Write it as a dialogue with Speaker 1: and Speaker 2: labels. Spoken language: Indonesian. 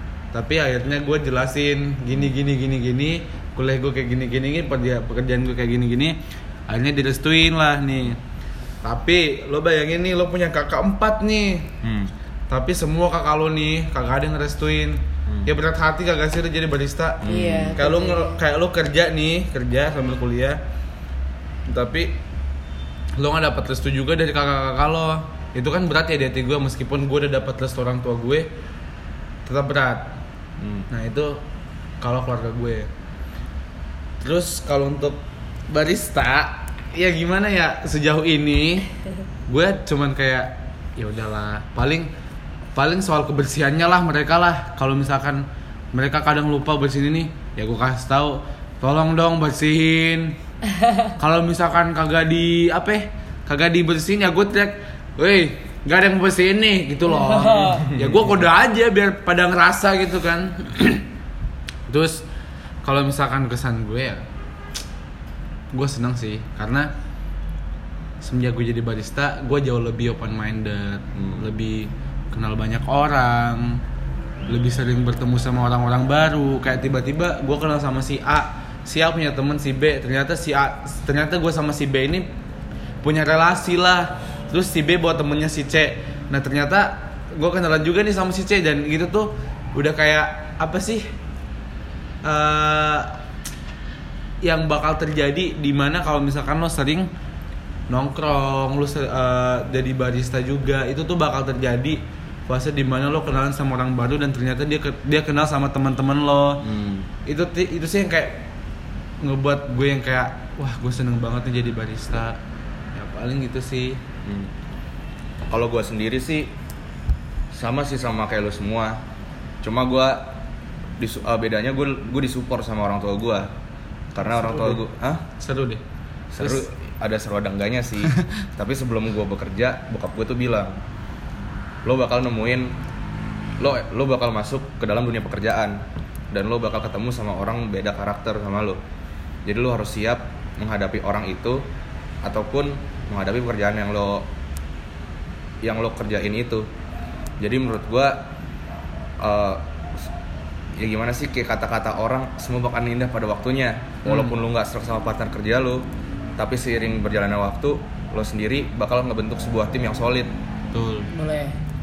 Speaker 1: tapi akhirnya gue jelasin gini gini gini gini kuliah gue kayak gini gini gini pekerja- pekerjaan gue kayak gini gini akhirnya direstuin lah nih. Tapi lo bayangin nih lo punya kakak empat nih.
Speaker 2: Hmm.
Speaker 1: tapi semua kakak lo nih kagak ada yang ngerestuin.
Speaker 2: Hmm.
Speaker 1: ya berat hati kagak sih lo jadi barista.
Speaker 3: Iya,
Speaker 1: kayak lo kayak lo kerja nih kerja sambil kuliah. Tapi lo nggak dapat restu juga dari kakak-kakak lo itu kan berat ya di hati gue meskipun gue udah dapat restu orang tua gue tetap berat.
Speaker 2: Hmm.
Speaker 1: nah itu kalau keluarga gue. Terus kalau untuk barista ya gimana ya sejauh ini gue cuman kayak ya udahlah. Paling paling soal kebersihannya lah mereka lah. Kalau misalkan mereka kadang lupa bersihin ini ya gue kasih tahu. Tolong dong bersihin. Kalau misalkan kagak di apa ya, kagak dibersihin ya gue teriak woi gak ada yang bersihin nih gitu loh. Ya gue kode aja biar pada ngerasa gitu kan. Terus kalau misalkan kesan gue ya gue seneng sih. Karena semenjak gue jadi barista gue jauh lebih open minded
Speaker 2: Hmm.
Speaker 1: lebih kenal banyak orang lebih sering bertemu sama orang-orang baru. Kayak tiba-tiba gue kenal sama si A si A punya temen si B. Ternyata si A ternyata gue sama si B ini punya relasi lah terus si B bawa temennya si C nah ternyata gue kenalan juga nih sama si C dan gitu tuh udah kayak apa sih eh yang bakal terjadi di mana kalau misalkan lo sering nongkrong, lo se- eh, jadi barista juga, itu tuh bakal terjadi fase di mana lo kenalan sama orang baru dan ternyata dia ke- dia kenal sama teman-teman lo.
Speaker 2: Hmm.
Speaker 1: Itu itu sih yang kayak ngebuat gue yang kayak wah gue seneng banget nih jadi barista. Ya paling gitu sih.
Speaker 2: Hmm. Kalau gue sendiri sih sama sih sama kayak lu semua. Cuma gue disu- eh, bedanya gue gue disupport sama orang tua gue. Karena orang tua
Speaker 1: Seru
Speaker 2: gue, ah
Speaker 1: Seru deh.
Speaker 2: seru
Speaker 1: Terus-
Speaker 2: ada seru ada enggaknya sih. Tapi sebelum gue bekerja, bokap gue tuh bilang, lo bakal nemuin lo lo bakal masuk ke dalam dunia pekerjaan dan lo bakal ketemu sama orang beda karakter sama lo. Jadi lo harus siap menghadapi orang itu ataupun menghadapi pekerjaan yang lo yang lo kerjain itu. Jadi menurut gua eh, ya gimana sih kayak kata-kata orang semua bakal indah pada waktunya. Walaupun lo nggak serak sama partner kerja lo tapi seiring berjalannya waktu lo sendiri bakal ngebentuk sebuah tim yang solid.
Speaker 1: Betul.
Speaker 3: boleh.